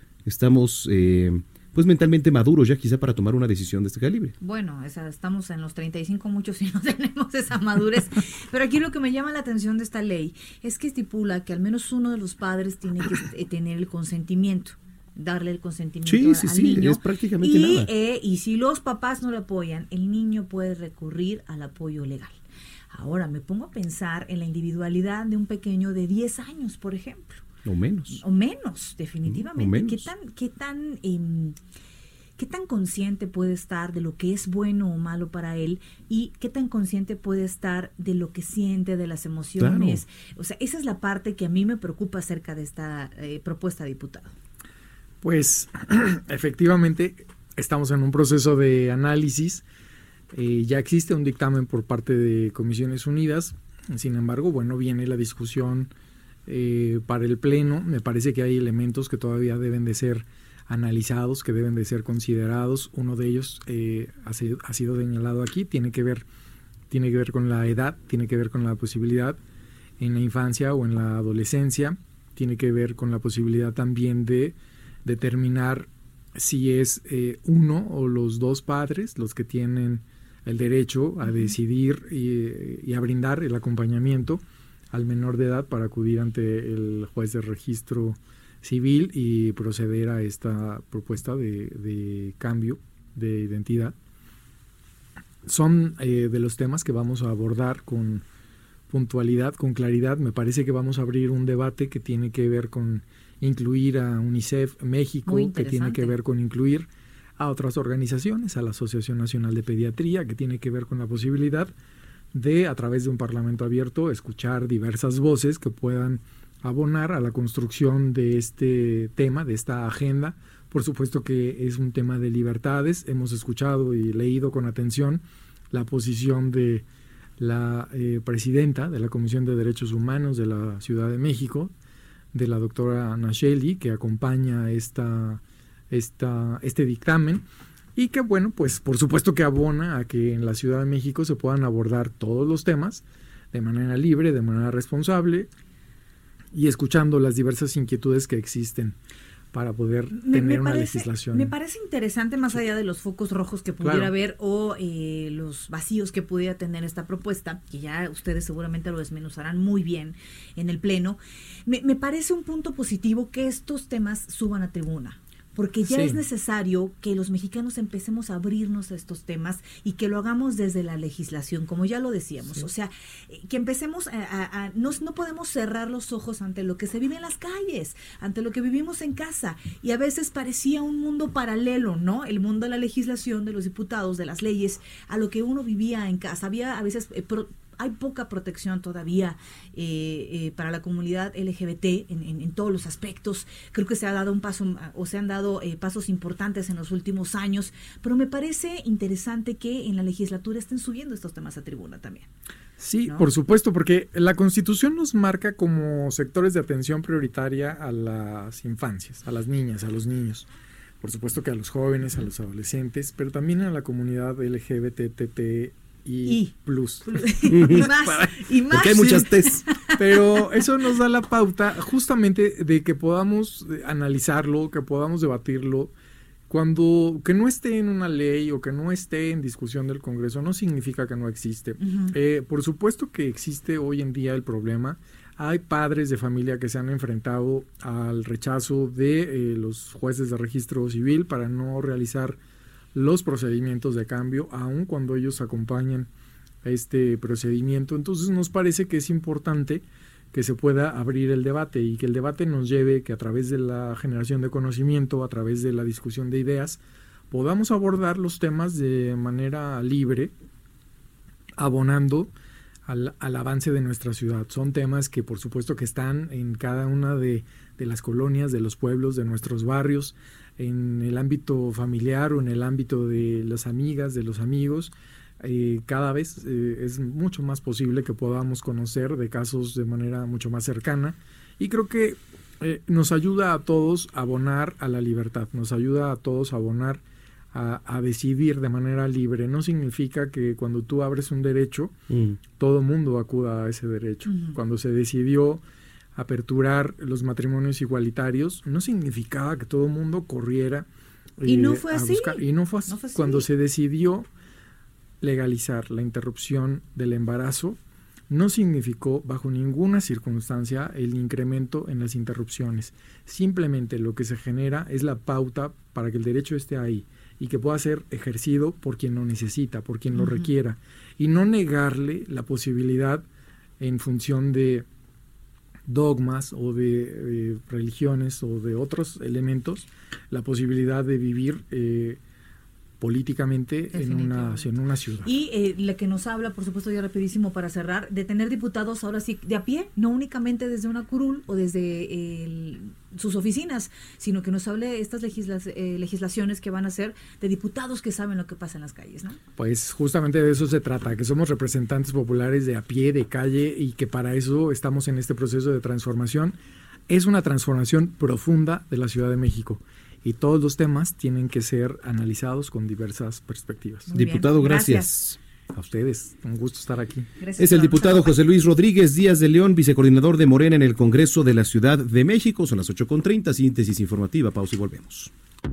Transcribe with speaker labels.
Speaker 1: estamos eh, pues mentalmente maduros ya quizá para tomar una decisión de este calibre.
Speaker 2: Bueno, estamos en los 35 muchos y no tenemos esa madurez, pero aquí lo que me llama la atención de esta ley es que estipula que al menos uno de los padres tiene que eh, tener el consentimiento darle el consentimiento
Speaker 1: sí, sí, sí, Es prácticamente
Speaker 2: y,
Speaker 1: nada.
Speaker 2: Eh, y si los papás no le apoyan, el niño puede recurrir al apoyo legal. Ahora me pongo a pensar en la individualidad de un pequeño de 10 años, por ejemplo
Speaker 1: O menos.
Speaker 2: O menos, definitivamente.
Speaker 1: O menos.
Speaker 2: ¿Qué tan, qué tan, em, qué tan consciente puede estar de lo que es bueno o malo para él y qué tan consciente puede estar de lo que siente, de las emociones? O sea, esa es la parte que a mí me preocupa acerca de esta eh, propuesta, diputado.
Speaker 3: Pues efectivamente estamos en un proceso de análisis. Eh, ya existe un dictamen por parte de Comisiones Unidas. Sin embargo, bueno, viene la discusión eh, para el Pleno. Me parece que hay elementos que todavía deben de ser analizados, que deben de ser considerados. Uno de ellos eh, ha, sido, ha sido señalado aquí, tiene que ver tiene que ver con la edad, tiene que ver con la posibilidad en la infancia o en la adolescencia, tiene que ver con la posibilidad también de determinar si es eh, uno o los dos padres los que tienen el derecho a decidir y, y, a brindar el acompañamiento al menor de edad para acudir ante el juez de registro civil y proceder a esta propuesta de, de cambio de identidad. Son eh, de los temas que vamos a abordar con puntualidad, con claridad. Me parece que vamos a abrir un debate que tiene que ver con incluir a UNICEF México, que tiene que ver con incluir a otras organizaciones, a la Asociación Nacional de Pediatría, que tiene que ver con la posibilidad de, a través de un Parlamento abierto, escuchar diversas voces que puedan abonar a la construcción de este tema, de esta agenda. Por supuesto que es un tema de libertades. Hemos escuchado y leído con atención la posición de la eh, presidenta de la Comisión de Derechos Humanos de la Ciudad de México, de la doctora Nacheli, que acompaña esta, esta, este dictamen y que, bueno, pues por supuesto que abona a que en la Ciudad de México se puedan abordar todos los temas de manera libre, de manera responsable y escuchando las diversas inquietudes que existen para poder
Speaker 2: Me-
Speaker 3: tener
Speaker 2: me
Speaker 3: una
Speaker 2: parece-
Speaker 3: legislación.
Speaker 2: Me parece interesante, más allá de los focos rojos que pudiera
Speaker 3: Claro.
Speaker 2: haber o eh, los vacíos que pudiera tener esta propuesta, que ya ustedes seguramente lo desmenuzarán muy bien en el Pleno, me, me parece un punto positivo que estos temas suban a tribuna. Porque ya
Speaker 3: Sí.
Speaker 2: es necesario que los mexicanos empecemos a abrirnos a estos temas y que lo hagamos desde la legislación, como ya lo decíamos. O sea, eh, que empecemos a... a- a- no, no podemos cerrar los ojos ante lo que se vive en las calles, ante lo que vivimos en casa. Y a veces parecía un mundo paralelo, ¿no? El mundo de la legislación, de los diputados, de las leyes, a lo que uno vivía en casa. Había a veces... eh, pro- hay poca protección todavía eh, eh, para la comunidad LGBT en, en- en todos los aspectos. Creo que se ha dado un paso o se han dado eh, pasos importantes en los últimos años, pero me parece interesante que en la legislatura estén subiendo estos temas a tribuna también.
Speaker 3: Sí,
Speaker 2: ¿no?
Speaker 3: por supuesto, porque la Constitución nos marca como sectores de atención prioritaria a las infancias, a las niñas, a los niños. Por supuesto que a los jóvenes, a los adolescentes, pero también a la comunidad LGBTTI
Speaker 2: Y.
Speaker 3: plus.
Speaker 2: y más, y más.
Speaker 1: Porque hay muchas T's.
Speaker 3: Pero eso nos da la pauta justamente de que podamos analizarlo, que podamos debatirlo. Cuando que no esté en una ley o que no esté en discusión del Congreso no significa que no existe. Eh, por supuesto que existe hoy en día el problema. Hay padres de familia que se han enfrentado al rechazo de eh, los jueces de registro civil para no realizar los procedimientos de cambio, aun cuando ellos acompañan este procedimiento. Entonces nos parece que es importante que se pueda abrir el debate y que el debate nos lleve que a través de la generación de conocimiento, a través de la discusión de ideas, podamos abordar los temas de manera libre, abonando al, al avance de nuestra ciudad. Son temas que por supuesto que están en cada una de, de las colonias, de los pueblos, de nuestros barrios, en el ámbito familiar o en el ámbito de las amigas, de los amigos. Eh, cada vez eh, es mucho más posible que podamos conocer de casos de manera mucho más cercana y creo que eh, nos ayuda a todos a abonar a la libertad, nos ayuda a todos a abonar a, a decidir de manera libre. No significa que cuando tú abres un derecho,
Speaker 1: Mm.
Speaker 3: todo mundo acuda a ese derecho.
Speaker 2: Ujú.
Speaker 3: Cuando se decidió aperturar los matrimonios igualitarios, no significaba que todo mundo corriera.
Speaker 2: Y
Speaker 3: eh,
Speaker 2: no fue
Speaker 3: a
Speaker 2: así.
Speaker 3: buscar- y no fue así.
Speaker 2: No fue así.
Speaker 3: Cuando se decidió legalizar la interrupción del embarazo, no significó bajo ninguna circunstancia el incremento en las interrupciones. Simplemente lo que se genera es la pauta para que el derecho esté ahí y que pueda ser ejercido por quien lo necesita, por quien lo requiera, y no negarle la posibilidad en función de dogmas o de eh, religiones o de otros elementos la posibilidad de vivir eh, políticamente en una, en una ciudad.
Speaker 2: Y eh, la que nos habla, por supuesto, ya rapidísimo para cerrar, de tener diputados ahora sí de a pie, no únicamente desde una curul o desde sus oficinas, sino que nos hable estas eh, legislaciones que van a ser de diputados que saben lo que pasa en las calles, ¿no?
Speaker 3: Pues justamente de eso se trata, que somos representantes populares de a pie, de calle, y que para eso estamos en este proceso de transformación. Es una transformación profunda de la Ciudad de México y todos los temas tienen que ser analizados con diversas perspectivas.
Speaker 1: Diputado, gracias.
Speaker 3: A ustedes, un gusto estar aquí.
Speaker 1: es el diputado José Luis Rodríguez Díaz de León, vicecoordinador de Morena en el Congreso de la Ciudad de México. Son las 8.30, síntesis informativa, pausa y volvemos.